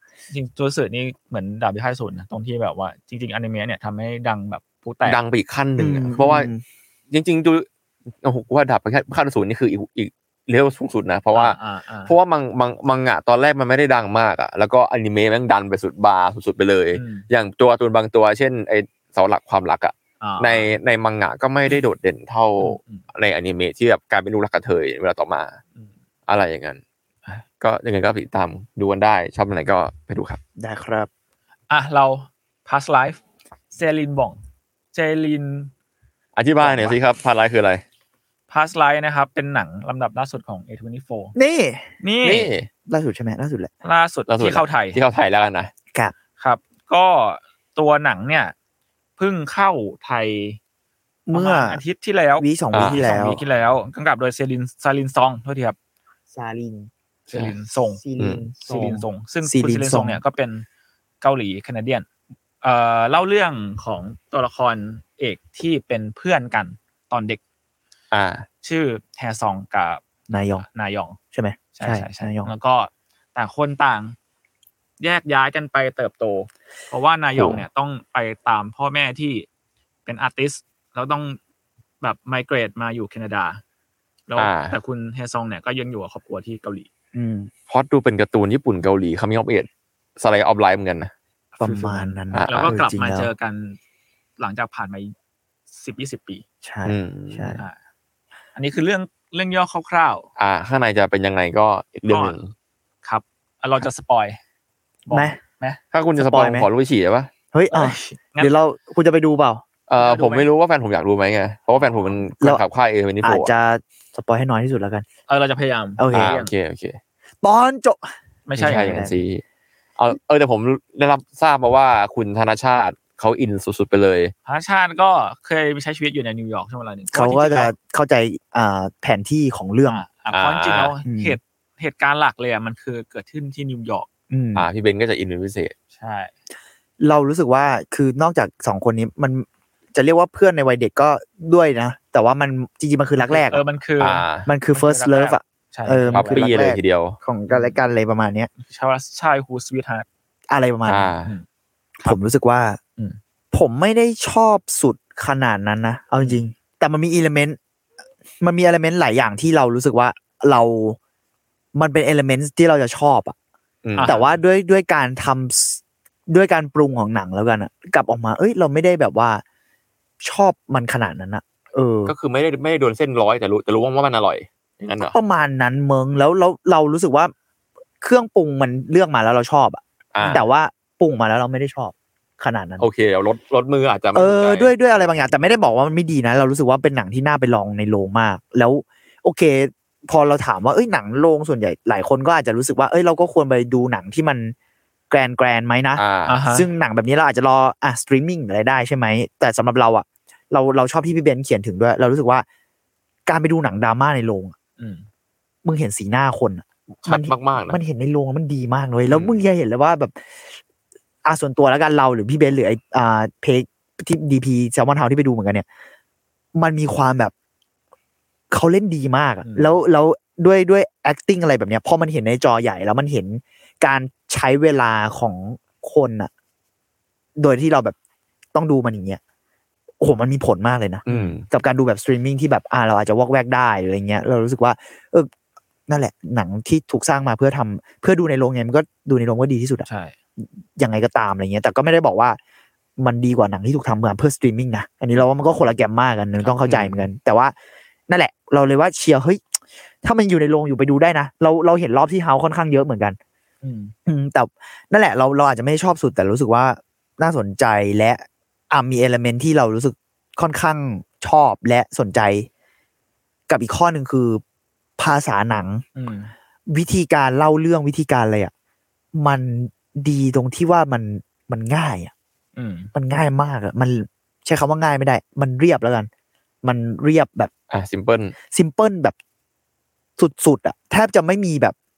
จริงตัวสื่อนี่เหมือนดาบพิฆาตศูนย์นะตรงที่แบบว่าจริงๆอนิเมะเนี่ยทำให้ดังแบบผู้ แตก ดังไปอีกขั้นหนึ่งอะ อืม เพราะว่า อืม จริงๆดูโอ้โหกูว่าดับไปแค่ขั้นศูนย์นี่คืออีกอีกเลเวลสูงสุดนะเพราะว่า อ่อ่ เพราะว่ามังมังมังงะตอนแรกมันไม่ได้ดังมากอ่ะแล้วก็อนิเมะแม่งดันไปสุดบาร์สุดๆไปเลย อืม อย่างตัวการ์ตูนบางตัว เช่นไอเสาหลักความรักอ่ะ อ่า ในในมังงะก็ไม่ได้โดดเด่นเท่า อืม ในอนิเมะที่แบบกลารเป็นลูกรักกระเทยเวลาต่อมา อืม อะไรอย่างนั้นก็ยังไงก็ติดตามดูกันได้ชอบอันไหนก็ไปดูครับ ได้ครับ อ่ะเรา past life เซลินบองเซลิน อธิบายหน่อยสิครับพาร์ทไลน์คืออะไร past life นะครับ เป็นหนังลำดับล่าสุดของ A24 นี่ นี่ นี่ ล่าสุดใช่ไหมล่าสุดแหละ ล่าสุด ล่สุด ที่เข้าไทย ที่เข้าไทยแล้วกันนะครับ ครับ ก็ตัวหนังเนี่ยเพิ่งเข้าไทย เมื่ปอระาณอาทิตย์ที่แล้ว วีคสองวีคที่แล้ว สองวีคที่แล้วกำกับโดยเซรินซารินซองโทษทีครับ ซาลิน เซรินซง ซีลิน เซรินซงซึ่ง ซี คุณ ริ เซ นซง รินซงเนี่ยก็เป็นเกาหลีแคนาเดียนเอ่อเล่าเรื่องของตัวละครเอกที่เป็นเพื่อนกันตอนเด็ก อ่า ชื่อแฮซองกับ นายอง นายอง ใช่ไหม ใช่ใช่ใช่ นายอง แล้วก็ต่างคนต่าง แยกย้ายกันไปเติบโต เพราะว่านายอง โอ้ เนี่ยต้องไปตามพ่อแม่ที่เป็นอาร์ติสแล้วต้องแบบไมเกรตมาอยู่แคนาดา แล้วแต่คุณเฮซองเนี่ยก็ยังอยู่กับครอบครัวที่เกาหลี อืม พอดดูเป็นการ์ตูนญี่ปุ่นเกาหลีคัมมิ่งออฟเอทสไลด์ออฟไลน์เหมือนกันนะ ประมาณนั้น อ่ะ แล้วก็กลับ จริงๆ มา แ เจอกันหลังจากผ่านมาสิบยี่สิบปี ใช่ อืม ใช่ อ่าอันนี้คือเรื่องเรื่องย่อคร่าว อ่า ข้างในจะเป็นยังไงก็อีกเรื่องหนึ่ง ๆครับอ่ะเราจะสปอยบอก ไหม ไหม ถ้าคุณจะส ส ป ป อ อย ย ล์ ไหม ขอรู้ไปฉี่ได้ปะ เฮ้ยอ่ะ งั้น เดี๋ยวเราคุณจะไปดูเปล่า เอ่อ น่าดู ผมไม่ ไหม รู้ว่าแฟนผมอยากรู้ไหมไงเพราะว่าแฟนผมเป็นคน เรา ขับค่ายเอเวนิโฟ อาจจะสปอยให้น้อยที่สุดแล้วกัน เออเราจะพยายาม โอเค อ่า ลี่ยง โอเคโอเค ตอนจบ ไม่ใช่ ไม่ใช่อย่างนั้นสิเอาเออแต่ผมได้รับทราบมาว่าคุณธนชาติเขาอินสุดๆไปเลย พระชาติก็เคยใช้ชีวิตอยู่ในนิวยอร์กช่วงเวลาหนึ่ง เขาก็จะเข้าใจอ่าแผนที่ของเรื่อง อ่ะอ่ะเพราะจริงๆแล้ว อืม เหตุเหตุการณ์หลักเลยอ่ะมันคือเกิดขึ้นที่นิวยอร์ก อืม อ่า พี่เบนก็จะอินเป็นพิเศษ ใช่ เรารู้สึกว่าคือนอกจากสองคนนี้มันจะเรียกว่าเพื่อนในวัยเด็กก็ด้วยนะ แต่ว่ามันจริงๆ มันคือรักแรก เออมันคือ อ่า มันคือ first love อ่ะ ใช่ เออ ปั๊บ มันคือ ปี้ รักแรก เลยทีเดียว ของกันและกันอะไรประมาณเนี้ย ชาวชายฮูสวีทาร์ อะไรประมาณ อ่า นั้นผมรู้สึกว่า อืม ผมไม่ได้ชอบสุดขนาดนั้นนะ เอาจริง แต่มันมีอิเลเมนต์มันมีอิเลเมนต์หลายอย่างที่เรารู้สึกว่าเรามันเป็นอิเลเมนต์ที่เราจะชอบอะ อืม อ่ะ แต่ว่าด้วยด้วยการทำสด้วยการปรุงของหนังแล้วกันอะกลับออกมา เอ้ย เราไม่ได้แบบว่าชอบมันขนาดนั้นอะเออ ก็คือไม่ได้ไม่ได้โดนเส้นร้อยแต่รู้แต่รู้ว่าว่ามันอร่อยอย่างนั้นเหรอ ประมาณนั้นเมิงแล้วเราเรารู้สึกว่า เครื่องปรุงมันเลือกมาแล้วเราชอบอะ อ่า แต่ว่าปรุงมาแล้วเราไม่ได้ชอบขนาดนั้น โอเคเดี๋ยวลดลดมืออาจจะไม่ เออ ถูกใจ ด้วยด้วยอะไรบางอย่าง แต่ไม่ได้บอกว่ามันไม่ดีนะ เรารู้สึกว่าเป็นหนังที่น่าไปลองในโรงมาก แล้ว โอเค พอเราถามว่าเอ้ยหนังโรงส่วนใหญ่หลายคนก็อาจจะรู้สึกว่าเอ้ยเราก็ควรไปดูหนังที่มันแกรนแกรนไหมนะ อ่า อ่าฮะ ซึ่งหนังแบบนี้เราอาจจะรออ่ะสตรีมมิ่งอะไรได้ใช่ไหม แต่สำหรับเราอ่ะ เราเราชอบที่พี่เบนซ์เขียนถึงด้วย เรารู้สึกว่า การไปดูหนังดราม่าในโรงอะ อืม มึงเห็นสีหน้าคนอะ ชัดมากๆนะ มันเห็นในโรงอะมันดีมากเลยแล้วมึงจะเห็นเลยว่าแบบอ่ะส่วนตัวแล้วกันเราหรือพี่เบนซ์หรือไออ่าเพกที่ดีพีแซลมอนเฮาที่ไปดูเหมือนกันเนี่ย มันมีความแบบเขาเล่นดีมากอะ อืม แล้วแล้วด้วยด้วย acting อะไรแบบเนี้ยพอมันเห็นในจอใหญ่แล้วมันเห็นการใช้เวลาของคนอะโดยที่เราแบบต้องดูมันอย่างเงี้ยโอ้โหมันมีผลมากเลยนะ อืม กับการดูแบบสตรีมมิ่งที่แบบอ่าเราอาจจะวอกแวกได้หรืออะไรเงี้ย เรารู้สึกว่า เออนั่นแหละ หนังที่ถูกสร้างมาเพื่อทำเพื่อดูในโรงไงมันก็ดูในโรงก็ดีที่สุดอะ ใช่ ยังไงก็ตามอะไรเงี้ย แต่ก็ไม่ได้บอกว่ามันดีกว่าหนังที่ถูกทำมาเพื่อสตรีมมิ่งนะอันนี้เราว่ามันก็คนละแกมมากกันนะต้องเข้าใจเหมือนกัน แต่ว่านั่นแหละ เราเลยว่าเชียร์เฮ้ยถ้ามันอยู่ในโรงอยู่ไปดูได้นะเราเราเห็นรอบที่เฮาค่อนข้างเยอะเหมือนกัน อืม อืมแต่นั่นแหละเราเราอาจจะไม่ได้ชอบสุดแต่รู้สึกว่าน่าสนใจและอ่ะมีเอลเมนที่เรารู้สึกค่อนข้างชอบและสนใจ กับอีกข้อหนึ่งคือ ภาษาหนัง อืม วิธีการเล่าเรื่องวิธีการอะไรอ่ะมันดีตรงที่ว่ามันมันง่ายอ่ะ อืม มันง่ายมากอ่ะมันใช้คำว่าง่ายไม่ได้ มันเรียบแล้วกัน มันเรียบแบบ อ่าซิมเพิล ซิมเพิลแบบ สุดๆอ่ะแทบจะไม่มีแบบ